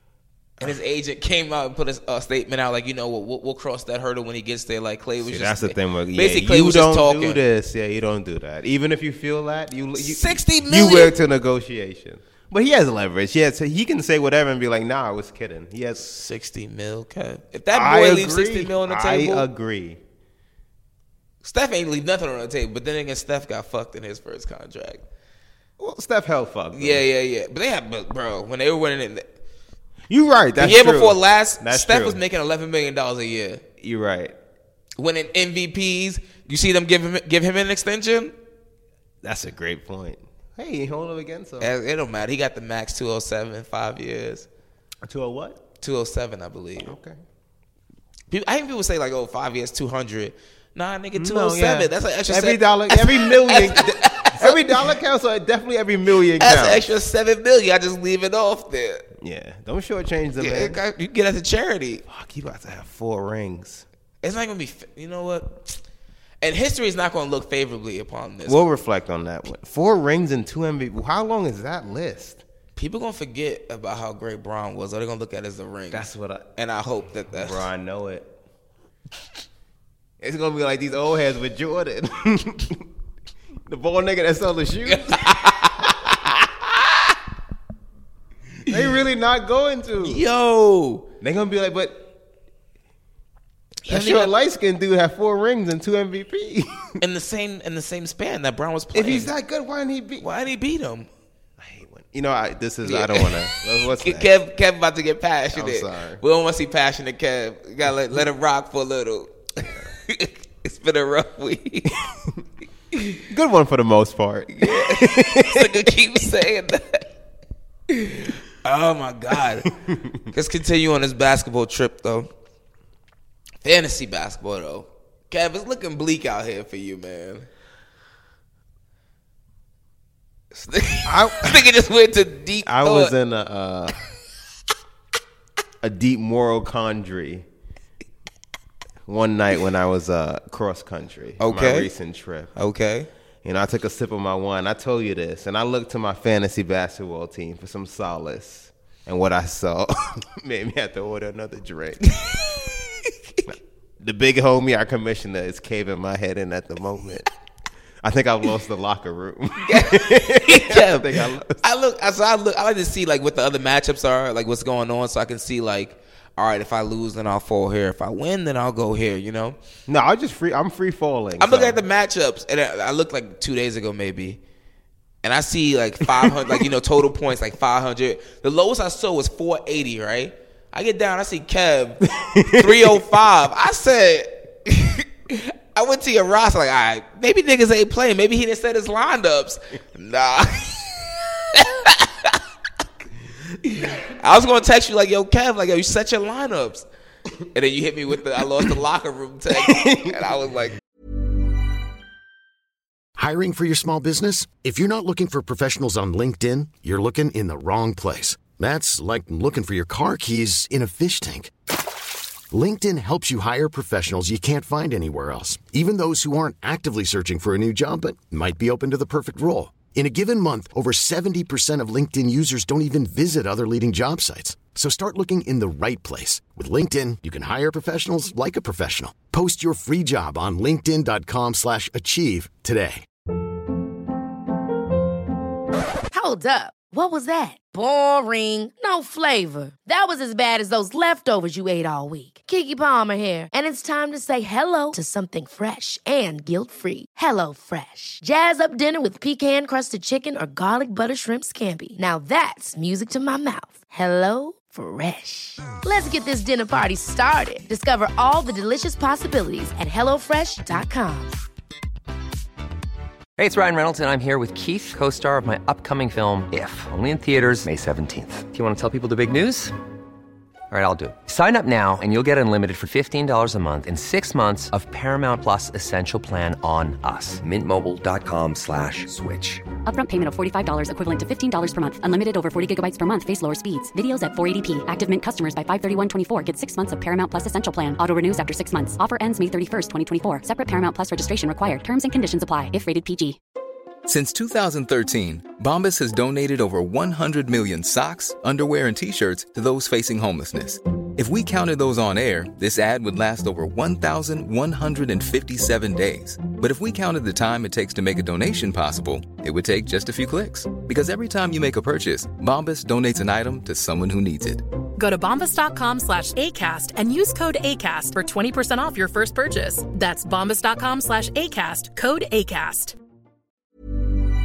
And his agent came out and put a, a statement out like, you know, we'll, we'll cross that hurdle when he gets there. Like Clay was See, just that's the thing. With, basically yeah, Clay you was don't just talking. do this. Yeah, you don't do that. Even if you feel that, you, you 60 You million. work to negotiation. But he has leverage. Yeah, so he can say whatever and be like, "Nah, I was kidding." He has. 60 mil, Kev. If that I boy agree. leaves 60 mil on the table, I agree. Steph ain't leave nothing on the table. But then again, Steph got fucked in his first contract. Well, Steph held fuck. though. Yeah, yeah, yeah. But they had, but bro, when they were winning it, you're right. the That's year true. before last, That's Steph true. was making $11 million a year. You're right. Winning MVPs. You see them give him, give him an extension? That's a great point. Hey, he hold him against him. Eh, It don't matter. He got the max 207, five years. To a what? 207, I believe. Okay. People, I think people say like, oh, five years, 200. Nah, nigga, 207. No, yeah. That's an extra every se- dollar, every million, every dollar counts. So definitely every million That's counts. an extra seven million. I just leave it off there. Yeah, don't shortchange the Yeah, man. it got- you get it as a charity. Fuck, he about to have four rings. It's not gonna be. fa- You know what? And history is not gonna look favorably upon this. We'll reflect on that one. Four rings and two MVP. How long is that list? People gonna forget about how great Braun was, or they're gonna look at it as a ring. what I. and I hope that that's Bro, I know it. It's gonna be like these old heads with Jordan, the bald nigga that sell the shoes. they really not going to. Yo, They're gonna be like, but don't that short even- light skinned dude had four rings and two MVP. in the same in the same span that Brown was playing. if he's that good, why didn't he be? why did he beat him? I hate when you know. I, this is I don't want to. What's Ke- next? Kev, Kev about to get passionate. I'm sorry. We don't want to see passionate Kev. You gotta let, let him rock for a little. it's been a rough week. good one for the most part. so I could keep saying that. Oh my god. Let's continue on this basketball trip though. Fantasy basketball though. Kev, it's looking bleak out here for you, man. I think it just went to deep. I was thought. in a uh, a deep moral quandary one night when I was uh, cross country. on Okay. my recent trip. okay. You know, I took a sip of my wine. I told you this, and I looked to my fantasy basketball team for some solace. And what I saw made me have to order another drink. the big homie, our commissioner, is caving my head in at the moment. I think I've lost the locker room. Kev, think I lost. I look. I, so I look. I like to see like what the other matchups are, like what's going on, so I can see like, all right, if I lose, then I'll fall here. If I win, then I'll go here. You know. no, I just free. I'm free falling. I'm looking so- at the matchups, and I, I looked like two days ago maybe, and I see like 500, like you know, total points like 500. The lowest I saw was 480, right? I get down, I see Kev 305. I said, I went to your roster like, all right, maybe niggas ain't playing. Maybe he didn't set his lineups. Nah. I was gonna text you like, yo, Kev, like, yo, you set your lineups. And then you hit me with the I lost the locker room text. And I was like, Hiring for your small business? If you're not looking for professionals on LinkedIn, you're looking in the wrong place. That's like looking for your car keys in a fish tank. LinkedIn helps you hire professionals you can't find anywhere else, even those who aren't actively searching for a new job but might be open to the perfect role. In a given month, over 70% of LinkedIn users don't even visit other leading job sites. So start looking in the right place. With LinkedIn, you can hire professionals like a professional. Post your free job on linkedin.com/achieve slash achieve today. Hold up. What was that? Boring. No flavor. That was as bad as those leftovers you ate all week. Kiki Palmer here, and it's time to say hello to something fresh and guilt-free. Hello Fresh. Jazz up dinner with pecan-crusted chicken or garlic butter shrimp scampi. Now that's music to my mouth. Hello Fresh. Let's get this dinner party started. Discover all the delicious possibilities at hellofresh.com. Hey, it's Ryan Reynolds, and I'm here with Keith, co star of my upcoming film, If, only in theaters, May 17th. Do you want to tell people the big news? All right, I'll do it. Sign up now and you'll get unlimited for $15 a month and six months of Paramount Plus Essential Plan on us. Mintmobile.com slash switch. Upfront payment of $45 equivalent to $15 per month. Unlimited over 40 gigabytes per month. Face lower speeds. Videos at 480p. Active Mint customers by 531.24 get six months of Paramount Plus Essential Plan. Auto renews after six months. Offer ends May 31st, 2024. Separate Paramount Plus registration required. Terms and conditions apply if rated PG. Since 2013, Bombas has donated over 100 million socks, underwear, and t shirts to those facing homelessness. If we counted those on air, this ad would last over 1,157 days. But if we counted the time it takes to make a donation possible, it would take just a few clicks. Because every time you make a purchase, Bombas donates an item to someone who needs it. Go to bombas.com slash ACAST and use code ACAST for 20% off your first purchase. That's bombas.com slash ACAST, code ACAST.